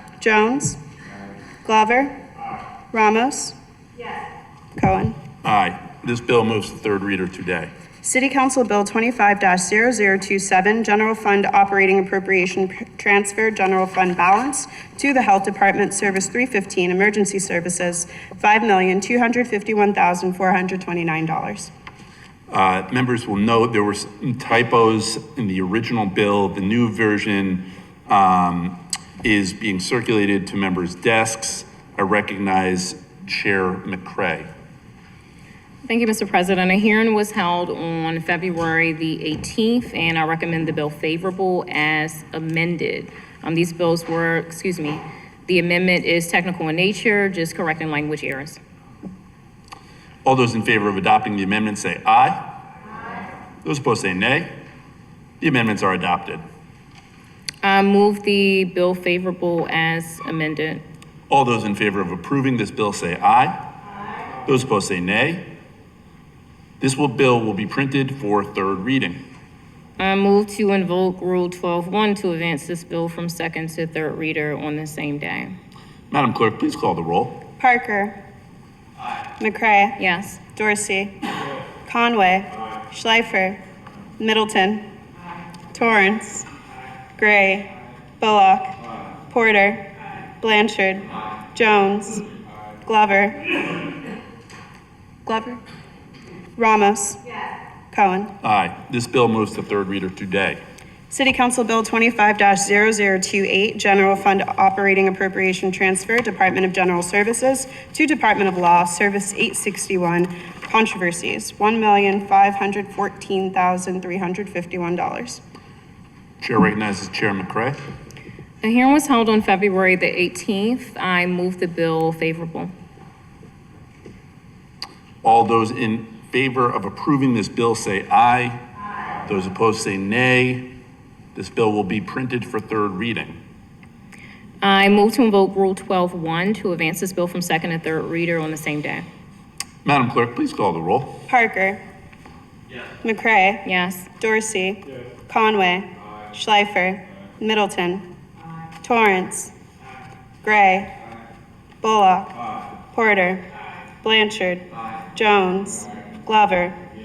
Jones. Glover. Ramos. Cohen. Aye. This bill moves to third reader today. City Council Bill twenty-five 27 General Fund Operating Appropriation Pr- Transfer General Fund Balance to the Health Department Service three fifteen Emergency Services, five million, two hundred fifty-one thousand, four hundred twenty-nine dollars. Uh, Members will note there were some typos in the original bill. The new version um, is being circulated to members' desks. I recognize Chair McCray. Thank you, Mr. President. A hearing was held on February the 18th, and I recommend the bill favorable as amended. Um, These bills were, excuse me, the amendment is technical in nature, just correcting language errors. All those in favor of adopting the amendment say aye. Those opposed say nay. The amendments are adopted. I move the bill favorable as amended. All those in favor of approving this bill say aye. Those opposed say nay. This will, bill will be printed for third reading. I move to invoke Rule 12-1 to advance this bill from second to third reader on the same day. Madam Clerk, please call the roll. Parker. McCray. Yes. Dorsey. Conway. Schleifer. Middleton. Torrance. Gray. Bullock. Porter. Blanchard. Jones. Glover. Glover. Ramos. Cohen. Aye. This bill moves to third reader today. City Council Bill twenty-five 28 General Fund Operating Appropriation Transfer, Department of General Services to Department of Law, Service eight sixty-one, Controversies, one million five hundred fourteen thousand three hundred fifty-one dollars. Chair recognizes Chair McCray. A hearing was held on February the 18th. I move the bill favorable. All those in favor of approving this bill say aye. Those opposed say nay. This bill will be printed for third reading. I move to invoke Rule 12-1 to advance this bill from second and third reader on the same day. Madam Clerk, please call the roll. Parker. McCray. Yes. Dorsey. Conway. Schleifer. Middleton. Torrance. Gray. Bullock. Porter. Blanchard. Jones. Glover.